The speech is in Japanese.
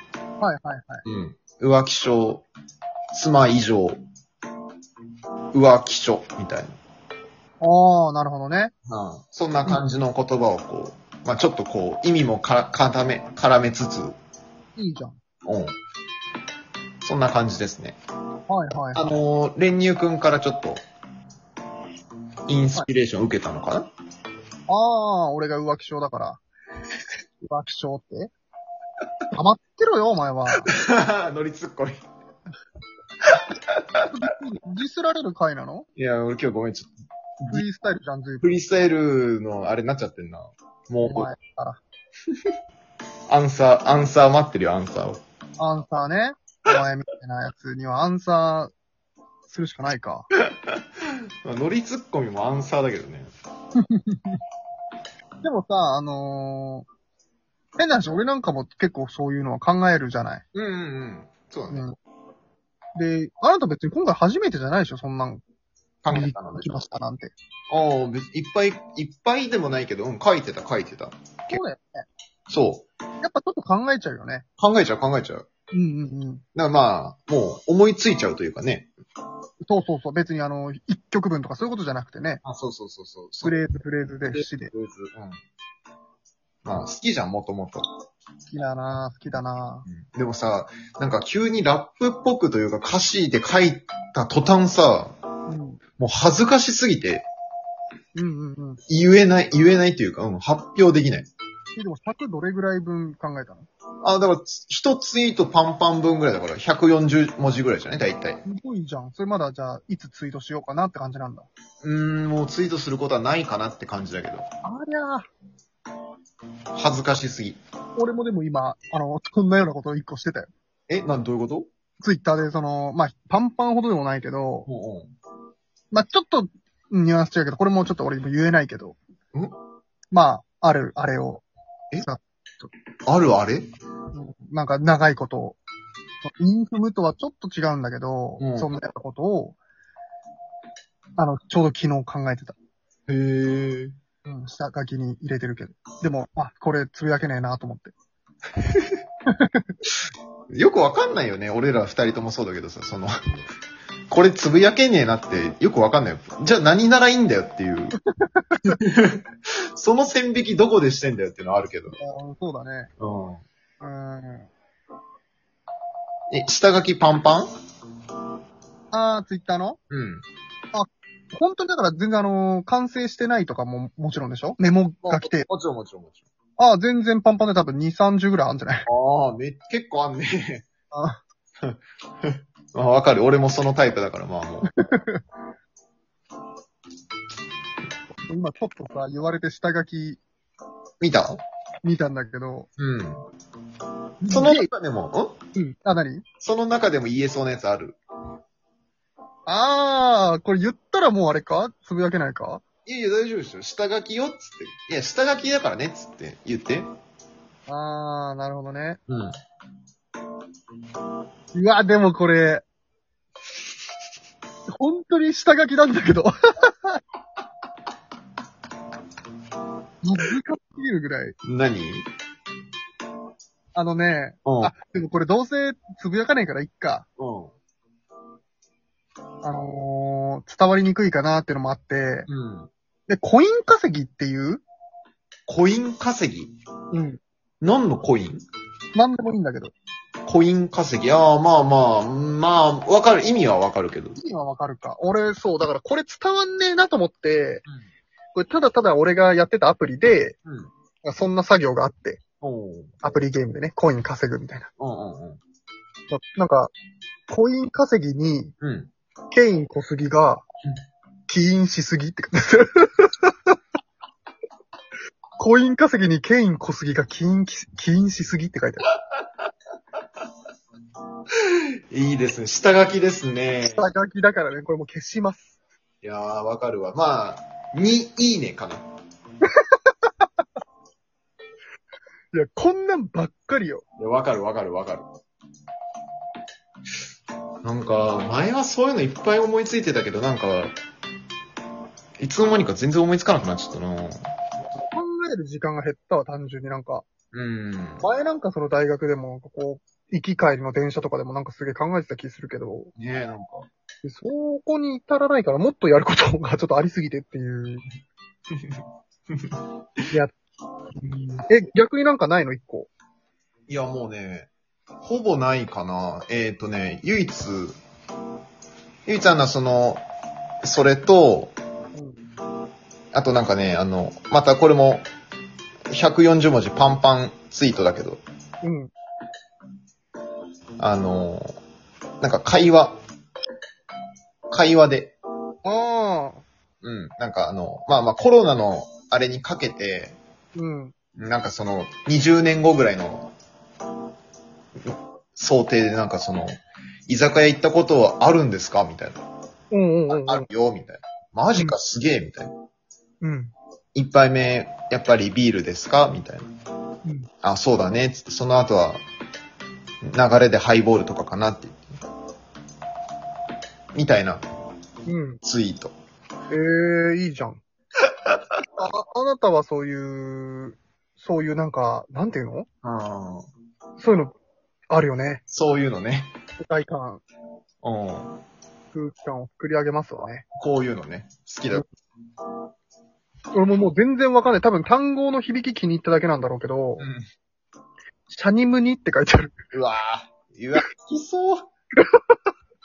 はいはいはい。うん。浮気症、妻以上、浮気症、みたいああ、なるほどね。な。うん。そんな感じの言葉をこう、まあちょっとこう、意味もか、絡め、絡めつつ、うん。いいじゃん。そんな感じですね。はいはい。あのー、練乳くんからちょっと、インスピレーション受けたのかな、ああ、俺が浮気症だから。 浮気症って溜まってろよ、お前は。 乗りつっこい。ディスられる回なのいや、俺今日ごめん、ちょっと。フリースタイルじゃん、ずいぶフリースタイルのあれになっちゃってんな。もん。お前う、から。アンサー、アンサー待ってるよ、アンサーを。アンサーね。お前みたいなやつにはアンサーするしかないか。まあ乗りツッコミもアンサーだけどね。でもさ、あのー、変な話、俺なんかも結構そういうのは考えるじゃない。うんうんうん。そうだうね。ん。で、あなた別に今回初めてじゃないでしょ、そんなん。考えたので来ましたなんて。ああ、別にいっぱい、いっぱいでもないけど、うん、書いてた、書いてた。そうだよね。そう。やっぱちょっと考えちゃうよね。考えちゃう、考えちゃう。うんうんうん。だからまあ、もう思いついちゃうというかね。そうそうそう。別にあの、一曲分とかそういうことじゃなくてね。あ、そうそうそうそう。フレーズフレーズで、節で。うん。まあ、好きじゃん、もともと。好きだな好きだなでもさ、なんか急にラップっぽくというか歌詞で書いた途端さ、うん。もう恥ずかしすぎて、うんうんうん。言えない、言えないというか、うん、発表できない。えでも尺どれぐらい分考えたのあ、だから、一ツイートパンパン分ぐらいだから、140文字ぐらいじゃない大体。すごいじゃん。それまだじゃあ、いつツイートしようかなって感じなんだ。うーん、もうツイートすることはないかなって感じだけど、ありゃー。恥ずかしすぎ。俺もでも今、あの、そんなようなことを一個してたよ。え、なん、どういうことツイッターで、その、まあ、パンパンほどでもないけど、うんまあ、ちょっと、ニュアンス違うけど、これもちょっと俺も言えないけど。んまあ、ある、あれを、あるあれなんか長いことを、インフムとはちょっと違うんだけど、うんそんなようなことを、あの、ちょうど昨日考えてた。へー。うん、下書きに入れてるけど。でも、あ、これつぶやけねえなと思って。よくわかんないよね。俺ら二人ともそうだけどさ、その、 これつぶやけねえなってよくわかんないよ。じゃあ何ならいいんだよっていう。 その線引きどこでしてんだよっていうのはあるけど。そうだね。ううん。ん。え、下書きパンパンあー、ツイッターのうん。本当にだから全然あのー完成してないとかももちろんでしょメモが来て。もちろんもちろんもちあー、全然パンパンで多分2、30ぐらいあるんじゃないろん。ああ、め、結構あんね。 ああわかる。俺もそのタイプだから、まあもう。ー今ちょっとさ、言われて下書き見た見たんだけど。うん。その中でも、んうん。あ、何その中でも言えそうなやつあるあー、これ言ったらもうあれかつぶやけないかいやいや、大丈夫ですよ。下書きよっつって。いや、下書きだからねっつって言って。あー、なるほどね。うん。うわ、でもこれ、本当に下書きなんだけど。 難しすぎるぐらい。何あのね、うん。あ、でもこれどうせつぶやかないからいっか。うん。あのー、伝わりにくいかなっていうのもあって、うん。で、コイン稼ぎっていうコイン稼ぎうん。何のコインなんでもいいんだけど。コイン稼ぎああ、まあまあ、まあ、わかる。意味はわかるけど。意味はわかるか。俺、そう、だからこれ伝わんねえなと思って、これただただ俺がやってたアプリで、うん。うん。そんな作業があって、おうアプリゲームでね、コイン稼ぐみたいな。うんうんうん。なんか、コイン稼ぎに、うん。ケイン小杉がうん、起因しすぎって書いてある コイン稼ぎにケイン小杉が起因き、起因しすぎって書いてある。いいですね。下書きですね。下書きだからね、これもう消します。いやー、わかるわ。まあ、に、いいねかな。いや、こんなんばっかりよ。いやわかるわかるわかる。なんか、前はそういうのいっぱい思いついてたけど、なんか、いつの間にか全然思いつかなくなっちゃったな考える時間が減ったわ、単純になんか。うん。前なんかその大学でも、こう、行き帰りの電車とかでもなんかすげえ考えてた気するけど、ねえ、なんか。でそこに至らないからもっとやることがちょっとありすぎてっていう。いや、え、逆になんかないの一個。いや、もうね、ほぼないかな。えっ、ー、とね、唯一、唯一あの、その、それと、あとなんかね、あの、またこれも、140文字パンパンツイートだけど、うん。あの、なんか会話、会話で、ああ。うん、なんかあの、まあまあコロナのあれにかけて、うん。なんかその、20年後ぐらいの、想定でなんかその、居酒屋行ったことはあるんですかみたいな。うんうんうんあるよ、みたいな。マジか、すげえ、みたいな。うん。一杯目、やっぱりビールですかみたいな。うんあ、そうだね、つって、その後は、流れでハイボールとかかなって言って。みたいなうん。ツイート。ええいいじゃん。あ、あなたはそういう、そういうなんか、なんていうのうんそういうの、あるよね。そういうのね。世界観、うん。空気感を作り上げますわね。こういうのね。好きだ。俺ももう全然わかんない。多分単語の響き気に入っただけなんだろうけど、うん。シャニムニって書いてある。うわぁ。うわ、きそう。